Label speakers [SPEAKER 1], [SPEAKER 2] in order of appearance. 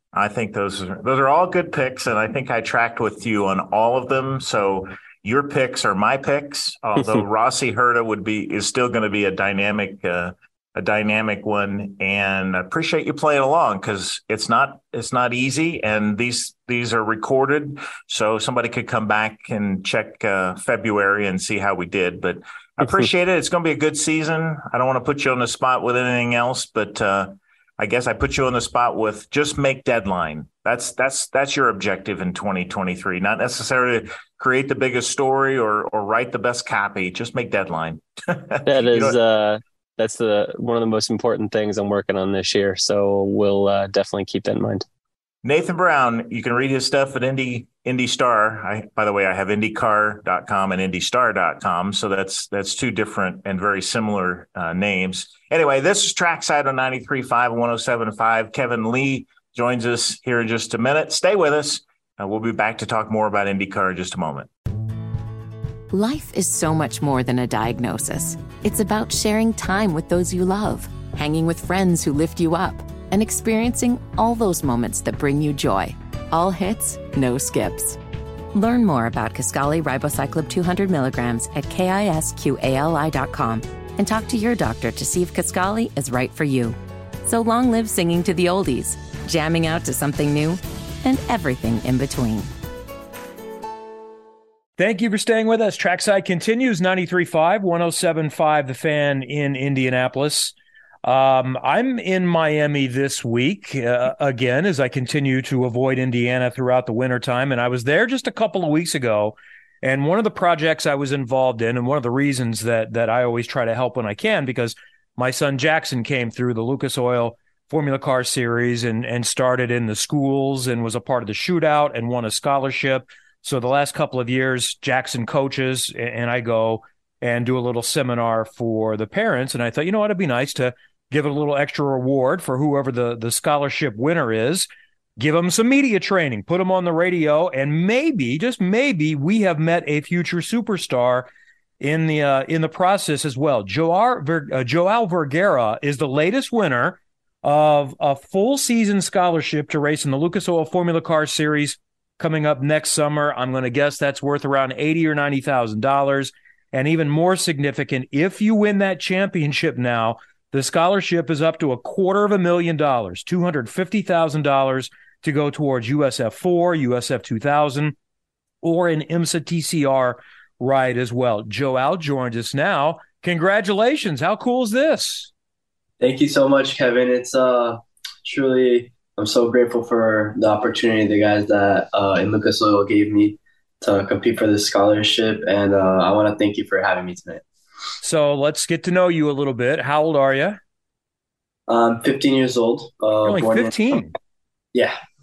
[SPEAKER 1] I think those are, those are all good picks, and I think I tracked with you on all of them. So your picks are my picks. Although Rossi Herta would be is still going to be a dynamic uh, a dynamic one and I appreciate you playing along because it's not it's not easy and these these are recorded so somebody could come back and check uh, February and see how we did but I appreciate it it's going to be a good season I don't want to put you on the spot with anything else but uh, I guess I put you on the spot with just make deadline that's that's that's your objective in 2023 not necessarily create the biggest story or or write the best copy just make deadline
[SPEAKER 2] that is you know, uh that's the one of the most important things I'm working on this year. So we'll uh, definitely keep that in mind.
[SPEAKER 1] Nathan Brown, you can read his stuff at Indy Indy Star. I, by the way, I have IndyCar.com and IndyStar.com, so that's that's two different and very similar uh, names. Anyway, this is Trackside on 93.5 and 107.5. Kevin Lee joins us here in just a minute. Stay with us. Uh, we'll be back to talk more about IndyCar in just a moment.
[SPEAKER 3] Life is so much more than a diagnosis. It's about sharing time with those you love, hanging with friends who lift you up, and experiencing all those moments that bring you joy. All hits, no skips. Learn more about Kisqali Ribociclib 200 milligrams at kisqali.com and talk to your doctor to see if Kisqali is right for you. So long live singing to the oldies, jamming out to something new, and everything in between.
[SPEAKER 4] Thank you for staying with us. Trackside continues 93.5, 107.5, the fan in Indianapolis. Um, I'm in Miami this week uh, again as I continue to avoid Indiana throughout the wintertime. And I was there just a couple of weeks ago. And one of the projects I was involved in, and one of the reasons that that I always try to help when I can, because my son Jackson came through the Lucas Oil Formula Car Series and and started in the schools and was a part of the shootout and won a scholarship so the last couple of years, Jackson coaches and I go and do a little seminar for the parents. And I thought, you know what, it'd be nice to give it a little extra reward for whoever the, the scholarship winner is. Give them some media training, put them on the radio, and maybe, just maybe, we have met a future superstar in the uh, in the process as well. Joao, Ver, uh, Vergara is the latest winner of a full season scholarship to race in the Lucas Oil Formula Car Series coming up next summer. I'm going to guess that's worth around eighty or ninety thousand dollars. And even more significant, if you win that championship now, the scholarship is up to a quarter of a million dollars, two hundred fifty thousand dollars to go towards USF four, USF two thousand, or an IMSA TCR ride as well. Joao joins us now. Congratulations! How cool is this?
[SPEAKER 5] Thank you so much, Kevin. It's uh truly I'm so grateful for the opportunity the guys that uh, in Lucas Oil gave me to compete for this scholarship, and uh, I want to thank you for having me tonight.
[SPEAKER 4] So let's get to know you a little bit. How old are you?
[SPEAKER 5] I'm 15 years old.
[SPEAKER 4] Uh, only 15. In-
[SPEAKER 5] yeah.